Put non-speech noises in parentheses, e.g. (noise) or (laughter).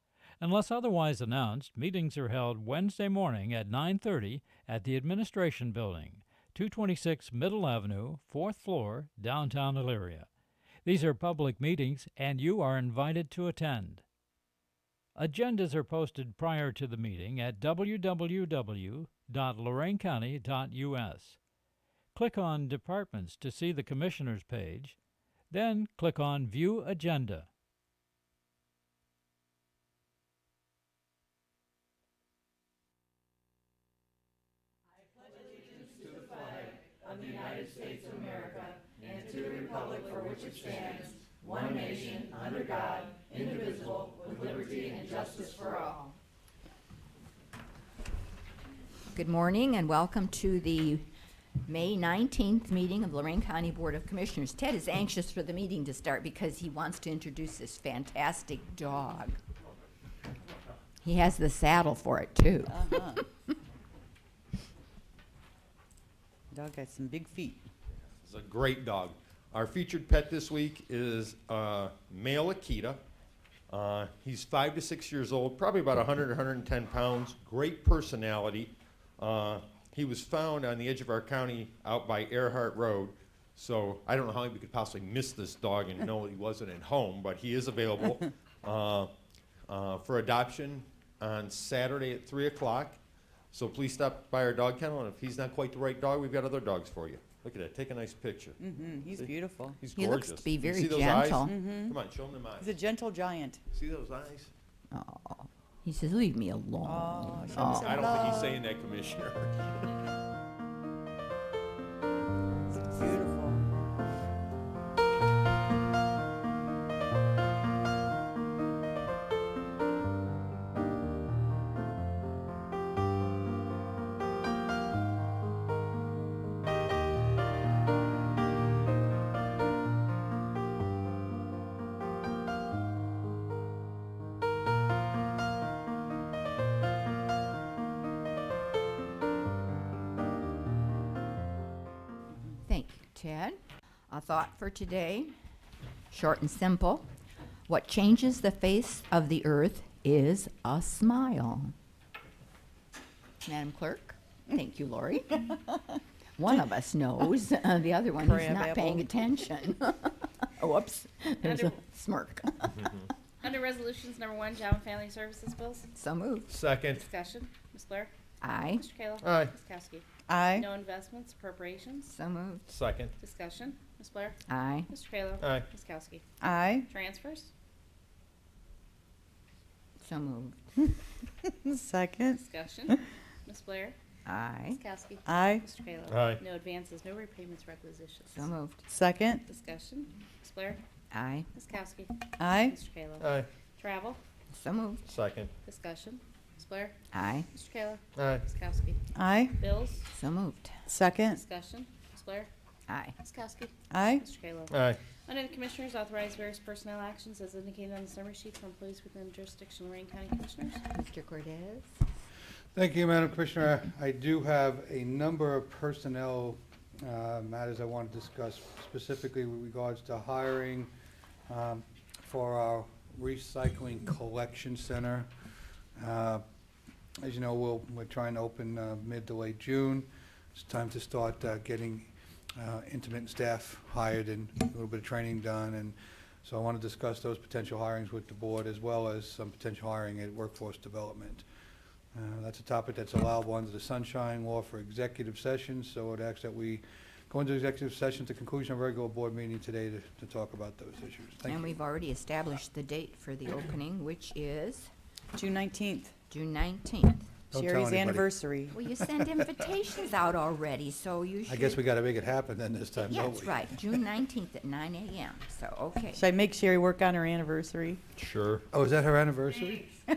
Unless otherwise announced, meetings are held Wednesday morning at 9:30 at the Administration Building, 226 Middle Avenue, 4th floor, downtown Elyria. These are public meetings and you are invited to attend. Agendas are posted prior to the meeting at www.loraincounty.us. Click on Departments to see the Commissioners page, then click on View Agenda. Good morning and welcome to the May 19th meeting of Lorraine County Board of Commissioners. Ted is anxious for the meeting to start because he wants to introduce this fantastic dog. He has the saddle for it, too. Dog got some big feet. It's a great dog. Our featured pet this week is uh, male Akita. Uh, he's five to six years old, probably about 100, 110 pounds. Great personality. Uh, he was found on the edge of our county out by Earhart Road. So I don't know how we could possibly miss this dog and know he wasn't at home, but he (laughs) is available uh, uh, for adoption on Saturday at 3 o'clock. So please stop by our dog kennel, and if he's not quite the right dog, we've got other dogs for you. Look at that. Take a nice picture. Mm, he's beautiful. He's Mm-hmm. He gorgeous. looks to be You very see those eyes? gentle. Mm-hmm. Come on, show him the eyes. He's a gentle giant. See those eyes? He says, "Leave me alone." Oh, show Aw. me some I don't think he's love. saying that, Commissioner. It's beautiful. Thank you, Ted. A thought for today, short and simple. What changes the face of the earth is a smile. Madam Clerk, thank you, (laughs) Lori. One of us knows, uh, the other one is Crab not paying apple. (laughs) attention. Whoops, there's a Under- smirk. Under Resolutions Number One, Job and Family Services Bills, So moved. Second. discussion, Ms. Blair, Aye, Mr. Kayla. Aye. Ms. Kowski. I, No investments, appropriations, so moved. Second. discussion, Ms. Blair, Aye, Mr. Kayla. Aye. Ms. Kowski. I, (laughs) (laughs) Transfers, so moved. second, discussion, Ms. Blair, Aye, Ms. Kowski. I, Mr. Kayla. Aye. No advances, no repayments, requisitions, so moved. second, discussion, Ms. Blair, Aye, Ms. Kowski. I, Mr. Kayla. Aye. Travel, so moved. Second. discussion, Ms. Blair, Aye, Mr. Kayla. Aye. Ms. Kowski. I, Bills, so moved. second, discussion, Ms. Blair, Aye, Ms. Kowski. I, Mr. Kayla. Aye. Under the Commissioners, authorize various personnel actions as indicated on the summary sheet for employees within the jurisdiction of Lorraine County Commissioners. Mr. Cordez? Thank you, Madam Commissioner. I do have a number of personnel uh, matters I want to discuss specifically with regards to hiring um, for our recycling collection center. Uh, As you know, we'll, we're trying to open uh, mid to late June. It's time to start uh, getting uh, intermittent staff hired and a little bit of training done. And so I want to discuss those potential hirings with the board as well as some potential hiring at workforce development. Uh, That's a topic that's allowable under the sunshine law for executive sessions, so it asks that we go into executive session at the conclusion of our regular board meeting today to, to talk about those issues. Thank And you. we've already established the date for the opening, which is June nineteenth, June nineteenth. Don't tell Sherry's anybody. anniversary. Well, you (laughs) send invitations out already, so you should. I guess we gotta make it happen then this time, Yeah, don't we? that's right, June nineteenth at nine AM, so, (laughs) okay. Should I make Sherry work on her anniversary? Sure. Oh, is that her anniversary?